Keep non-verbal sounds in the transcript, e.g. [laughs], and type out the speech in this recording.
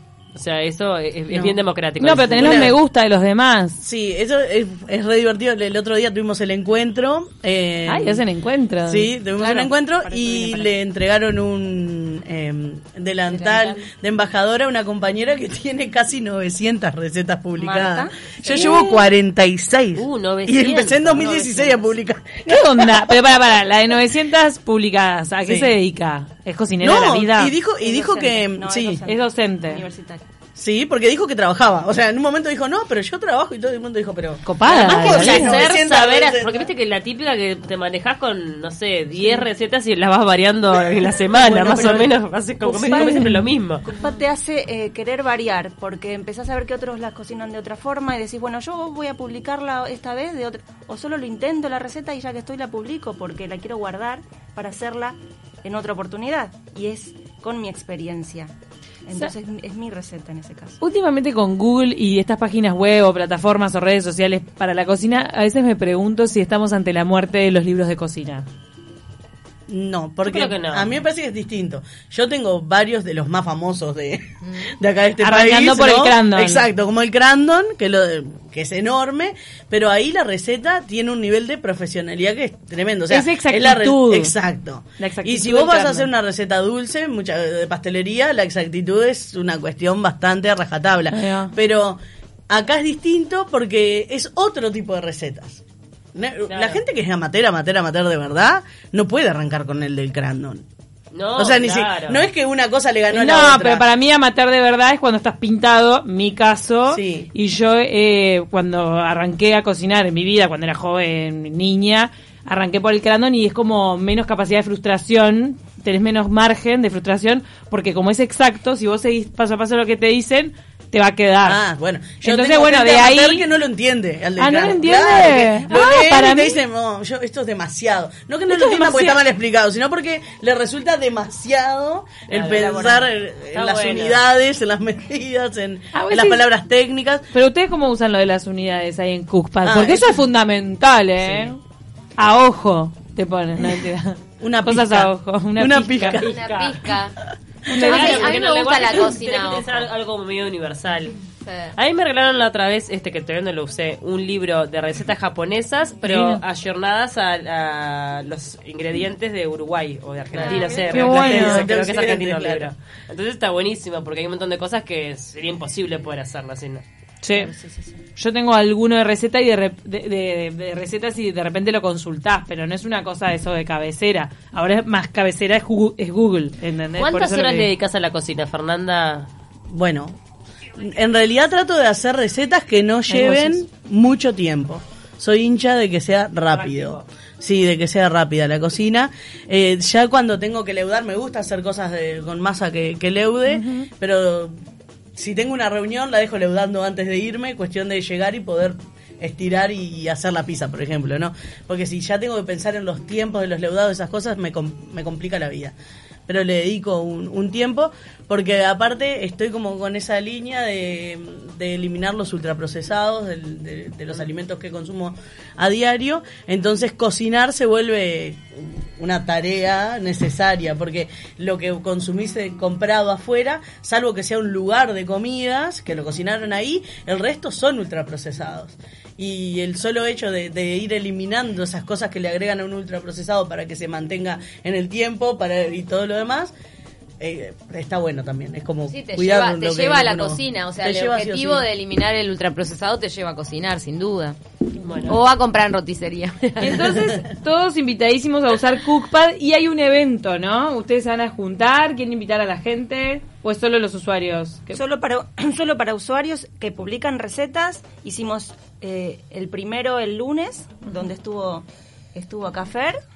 O sea, eso es, es No. bien democrático. No, pero tenés los me gusta de los demás. Sí, eso es, es re divertido. El otro día tuvimos el encuentro. eh, Ay, hacen encuentros. Sí, tuvimos Claro, un encuentro y le entregaron un eh, delantal de embajadora a una compañera que [laughs] tiene casi 900 recetas publicadas. Marta. Yo llevo 46. Uh, y 900, empecé en 2016 a publicar. ¿Qué onda? Pero para, para, la de 900 publicadas, ¿a qué Sí. se dedica? ¿Es cocinera de No, la vida? y dijo, y Es dijo docente. que No, es sí, docente. Es docente. Universitario. sí, porque dijo que trabajaba. O sea, en un momento dijo, no, pero yo trabajo y todo el mundo dijo, pero... Copada. Además, la ¿cómo vida. hacer? hacer 900 saber, porque viste que la típica que te manejas con, no sé, 10 recetas y las vas variando en la semana, Bueno, más o menos, haces como Sí. comes siempre lo mismo. Culpa te hace eh, querer variar, porque empezás a ver que otros las cocinan de otra forma y decís, bueno, yo voy a publicarla esta vez de otra, o solo lo intento la receta y ya que estoy la publico porque la quiero guardar para hacerla en otra oportunidad. Y es con mi experiencia. Entonces es mi receta en ese caso. Últimamente con Google y estas páginas web o plataformas o redes sociales para la cocina, a veces me pregunto si estamos ante la muerte de los libros de cocina. No, porque creo que no. a mí me parece que es distinto. Yo tengo varios de los más famosos de, de acá de este Arrancando país. por el. Crandon. Exacto, como el Crandon, que, lo, que es enorme, pero ahí la receta tiene un nivel de profesionalidad que es tremendo. O sea, Es exactitud. exacto. La exactitud y si vos vas a hacer una receta dulce, mucha de pastelería, la exactitud es una cuestión bastante rajatabla. Pero acá es distinto porque es otro tipo de recetas. La gente que es amateur, amateur, amateur de verdad, no puede arrancar con el del Crandon. No, o sea, ni si- no es que una cosa le ganó a la No, otra. pero para mí amateur de verdad es cuando estás pintado, mi caso, Sí. y yo eh, cuando arranqué a cocinar en mi vida, cuando era joven, niña, arranqué por el crandon y es como menos capacidad de frustración, tenés menos margen de frustración, porque como es exacto, si vos seguís paso a paso lo que te dicen, te va a quedar. Ah, bueno. Yo Entonces, tengo bueno, gente de ahí... que no lo entiende. al Ah, ¿no lo entiende? Claro, lo Ah, para y te mí- dicen, "No, yo, esto es demasiado. No que no Esto lo es entiendan porque está mal explicado, sino porque le resulta demasiado el pensar en, las bueno. unidades, en las [laughs] medidas, en, Ah, las palabras técnicas. Pero ustedes cómo usan lo de las unidades ahí en Cookpad, Ah, porque eso eso- es fundamental, ¿eh? A ojo te ponen, no. [laughs] Una Cosas pizca. a ojo, una, Una pizca. pizca. Una pizca. Claro, A mí- me el gusta la cocina, tiene que ojo. algo medio universal. Sí. A mí me regalaron la otra vez, este que todavía no lo usé, un libro de recetas japonesas, pero Sí. ayornadas a, a los ingredientes de Uruguay o de Argentina, Ah, no sé, qué de bueno. Creo que es argentino el libro. Entonces está buenísimo porque hay un montón de cosas que sería imposible poder hacerlas sin... Sí. Yo tengo alguno de receta y de, re- de, de- de recetas y de repente lo consultás, pero no es una cosa de eso de cabecera. Ahora es más cabecera es Google, es Google ¿entendés? Por ¿Cuántas horas le dedicas a la cocina, Fernanda? Bueno, en realidad trato de hacer recetas que no lleven mucho tiempo. Soy hincha de que sea rápido. Sí, de que sea rápida la cocina. Eh, ya cuando tengo que leudar, me gusta hacer cosas de- con masa que, que leude, pero si tengo una reunión la dejo leudando antes de irme, cuestión de llegar y poder estirar y hacer la pizza, por ejemplo, ¿no? Porque si ya tengo que pensar en los tiempos de los leudados, esas cosas, me, com- me complica la vida. Pero le dedico un, un tiempo, porque aparte estoy como con esa línea de, de eliminar los ultraprocesados del- de, de los alimentos que consumo a diario. Entonces cocinar se vuelve una tarea necesaria, porque lo que consumís eh, comprado afuera, salvo que sea un lugar de comidas, que lo cocinaron ahí, el resto son ultraprocesados. Y el solo hecho de, de ir eliminando esas cosas que le agregan a un ultraprocesado para que se mantenga en el tiempo para y todo lo demás, eh, está bueno también. Es como Sí, te cuidar lleva, te lo que lleva a la uno- cocina. O sea, el sí objetivo sí. de eliminar el ultraprocesado te lleva a cocinar, sin duda. Bueno. O a comprar en roticería. [laughs] Entonces, todos invitadísimos a usar Cookpad y hay un evento, ¿no? Ustedes se van a juntar, quieren invitar a la gente o es solo los usuarios. Que- Solo para, [clears throat] solo para usuarios que publican recetas. Hicimos eh, el primero el lunes, donde estuvo, estuvo